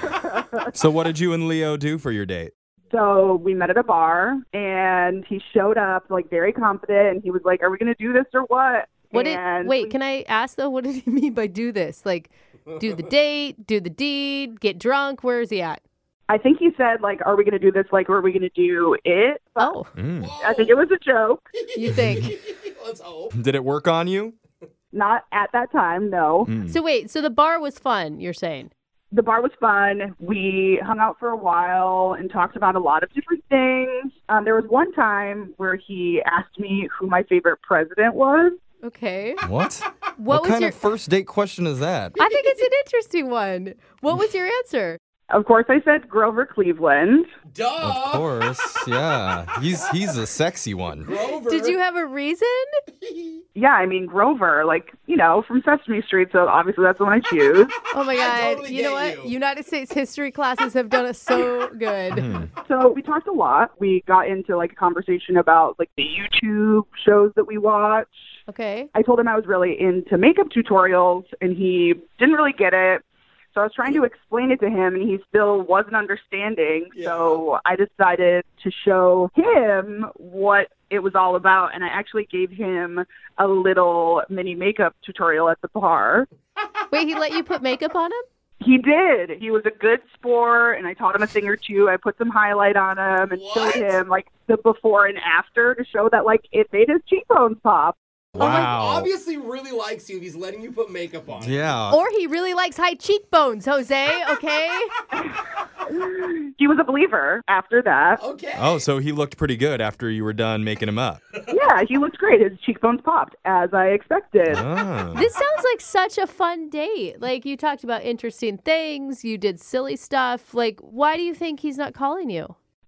So, what did you and Leo do for your date? So we met at a bar, and he showed up like very confident, and he was like, "Are we gonna do this or what?" What did? And Wait, can I ask though? What did he mean by do this? Like, do the date, do the deed, get drunk. Where is he at? I think he said like, "Are we going to do this? Like, are we going to do it?" But Oh, Mm. I think it was a joke. you think? Let's hope. Did it work on you? Not at that time, no. Mm. So wait, so the bar was fun. You're saying? The bar was fun. We hung out for a while and talked about a lot of different things. Um, there was one time where he asked me who my favorite president was. Okay. What? What, was kind your? of first date question is that? I think it's an interesting one. What was your answer? Of course, I said Grover Cleveland. Duh. Of course, yeah. He's he's a sexy one. Did you have a reason? Yeah, I mean Grover, like you know, from Sesame Street. So obviously that's the one I choose. Oh my god! you know what? United States history classes have done us so good. So we talked a lot. We got into like a conversation about like the YouTube shows that we watch. okay. I told him I was really into makeup tutorials and he didn't really get it. So I was trying to explain it to him and he still wasn't understanding. So I decided to show him what it was all about and I actually gave him a little mini makeup tutorial at the bar. Wait, he let you put makeup on him? He did. He was a good sport, and I taught him a thing or two. I put some highlight on him and showed him like the before and after to show that like it made his cheekbones pop. Oh, Wow. Obviously, really likes you if he's letting you put makeup on. Yeah. Or he really likes high cheekbones, Jose. Okay. He was a believer after that. Okay. Oh, so he looked pretty good after you were done making him up. Yeah, he looked great. His cheekbones popped as I expected. Ah. this sounds like such a fun date. Like you talked about interesting things, you did silly stuff. Like, why do you think he's not calling you?